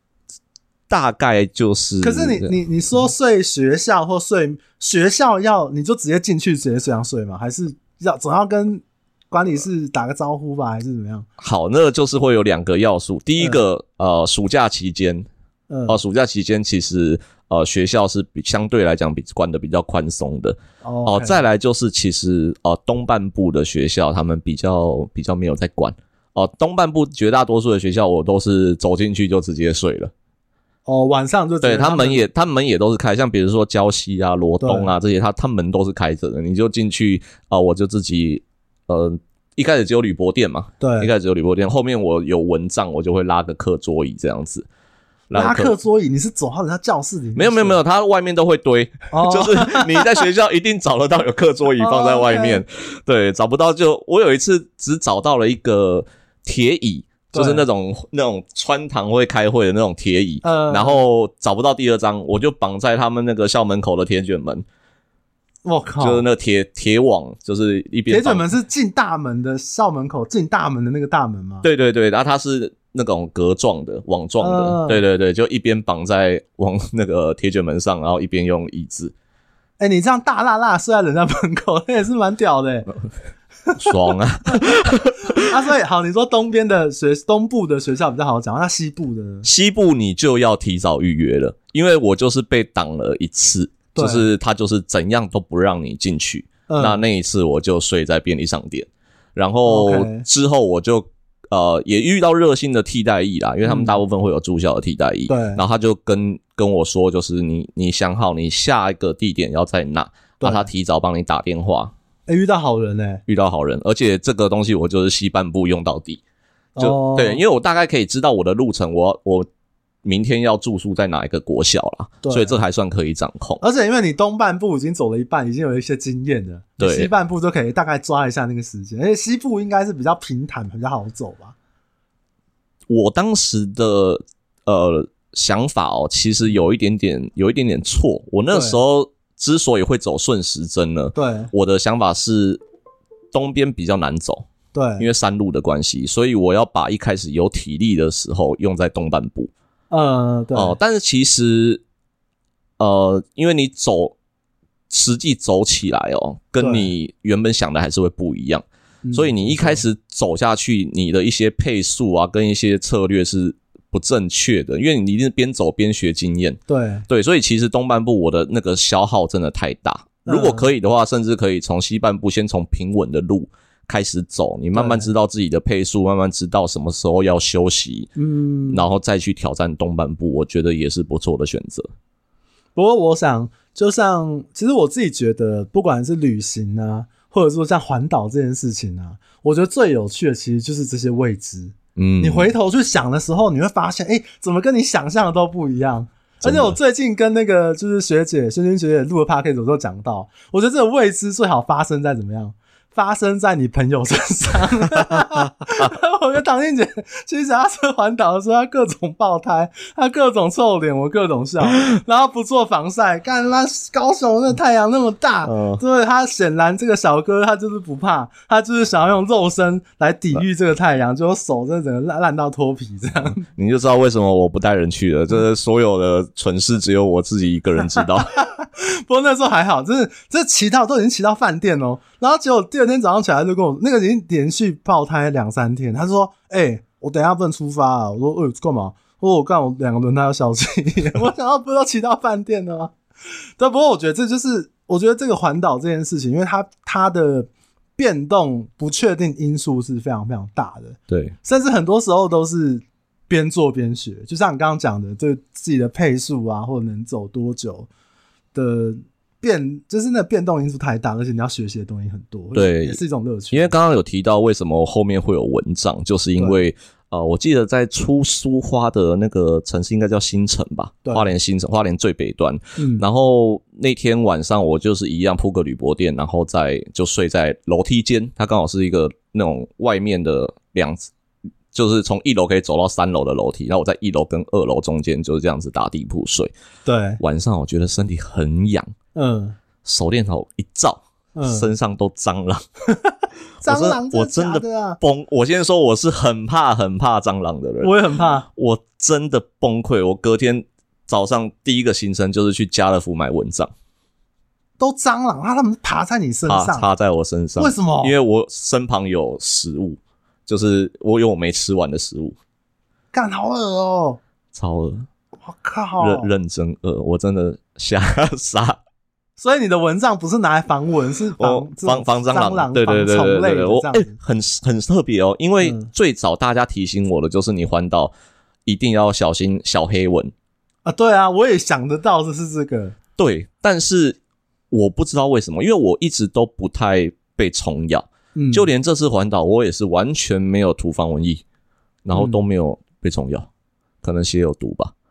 大概就是。可是你你你说睡学校或睡学校要你就直接进去直接这样睡吗？还是要总要跟管理室打个招呼吧，还是怎么样？好，那就是会有两个要素。第一个，呃，暑假期间，嗯，哦、暑假期间其实呃学校是比相对来讲比管的比较宽松的。哦、哦再来就是其实呃东半部的学校他们比较比较没有在管。哦、东半部绝大多数的学校，我都是走进去就直接睡了。哦，晚上就直接对，他门也，他门也都是开，像比如说胶西啊、罗东啊这些，他他门都是开着的。你就进去啊、我就自己，呃，一开始只有铝箔店嘛，一对开始有铝箔店，后面我有蚊帐，我就会拉个课桌椅这样子。拉个课桌椅，你是走到人家教室里面？没有没有没有，它外面都会堆，哦， 就是你在学校一定找得到有课桌椅放在外面。哦对，找不到就我有一次只找到了一个铁椅。对就是那种那种穿堂会开会的那种铁椅，嗯然后找不到第二张，我就绑在他们那个校门口的铁卷门，我靠，就是那个铁铁网，就是一哦边铁卷绑门是进大门的校门口，进大门的那个大门吗？对对对，然后它是那种格状的、网状的，嗯对对对，就一边绑在网 那个铁卷门上，然后一边用椅子。 哎、你这样大辣辣睡在人家门口，那也是蛮屌的、欸。爽啊！啊，所以好，你说东边的学东部的学校比较好讲，那西部的呢西部你就要提早预约了，因为我就是被挡了一次，对就是他就是怎样都不让你进去。嗯那那一次我就睡在便利商店，然后 OK 之后我就呃也遇到热心的替代役啦，因为他们大部分会有住校的替代役，嗯对然后他就跟跟我说，就是你你想好你下一个地点要在哪，对那他提早帮你打电话，哎、遇到好人哎、遇到好人，而且这个东西我就是西半部用到底，就、哦对，因为我大概可以知道我的路程，我我明天要住宿在哪一个国小啦，对所以这还算可以掌控。而且因为你东半部已经走了一半，已经有一些经验了，你对西半部就可以大概抓一下那个时间，而且西部应该是比较平坦，比较好走吧。我当时的呃想法哦，其实有一点点有一点点错。我那对时候之所以会走顺时针呢，对我的想法是东边比较难走，因对，为山路的关系，所以我要把一开始有体力的时候用在东半部。呃，对，哦、但是其实，呃，因为你走实际走起来哦，对跟你原本想的还是会不一样，嗯所以你一开始走下去，你的一些配速啊，跟一些策略是不正确的，因为你一定是边走边学经验。对对，所以其实东半部我的那个消耗真的太大。嗯如果可以的话，甚至可以从西半部先从平稳的路开始走，你慢慢对知道自己的配速，慢慢知道什么时候要休息，嗯，然后再去挑战东半部，我觉得也是不错的选择。不过我想，就像其实我自己觉得，不管是旅行啊，或者说像环岛这件事情啊，我觉得最有趣的其实就是这些未知。嗯，你回头去想的时候，你会发现，哎、怎么跟你想象的都不一样。而真且的我最近跟那个就是学姐萱萱学姐录的 p o d c a s 都讲到，我觉得这个未知最好发生在怎么样？发生在你朋友身上。我跟唐静姐去骑她车环岛的时候，她各种爆胎，她各种臭脸，我各种笑，然后不做防晒，干那高雄那太阳那么大，嗯对他显然这个小哥他就是不怕，他就是想要用肉身来抵御这个太阳，结果手真的整个烂烂到脱皮这样。你就知道为什么我不带人去了。这所有的蠢事只有我自己一个人 知道。不过那时候还好，就是这骑到都已经骑到饭店哦，然后结果第二天早上起来就跟我那个已经连续爆胎两三天，他就说：“哎、我等一下不能出发啊。”我说：“呃、干嘛？”我说：“我干，我两个轮胎要消气。” 我想要不是要骑到饭店的吗？对，不过我觉得这就是，我觉得这个环岛这件事情，因为它它的变动不确定因素是非常非常大的，对，甚至很多时候都是边做边学，就像你刚刚讲的，对自己的配速啊，或者能走多久的变，就是那变动因素太大，而且你要学习的东西很多，对也是一种乐趣。因为刚刚有提到为什么后面会有文章，就是因为呃，我记得在出苏花的那个城市应该叫新城吧，对花莲新城，花莲最北端。嗯，然后那天晚上我就是一样铺个铝箔垫，然后在就睡在楼梯间，它刚好是一个那种外面的两，就是从一楼可以走到三楼的楼梯，然后我在一楼跟二楼中间就是这样子打地铺睡。对，晚上我觉得身体很痒，嗯手电筒一照，嗯，身上都蟑螂。蟑螂我真真假的啊，崩！我先说我是很怕很怕蟑螂的人，我我也很怕。真的崩溃。我隔天早上第一个行程就是去家乐福买蚊帐，都蟑螂啊，它们爬在你身插上，插在我身上为。什么？因为我身旁有食物，就是我有我没吃完的食物，干好恶哦、超饿，我靠！认认真饿，我真的吓傻。所以你的蚊帐不是拿来防蚊，是我 防这防种哦防蟑蟑螂，对对对防对虫类对的对，我这样哎、子。很很特别哦，因为嗯最早大家提醒我的就是你环岛一定要小心小黑蚊，啊，对啊，我也想得到这是这个，对，但是我不知道为什么，因为我一直都不太被虫咬，嗯，就连这次环岛，我也是完全没有涂防蚊液，然嗯后都没有被虫咬，可能血有毒吧。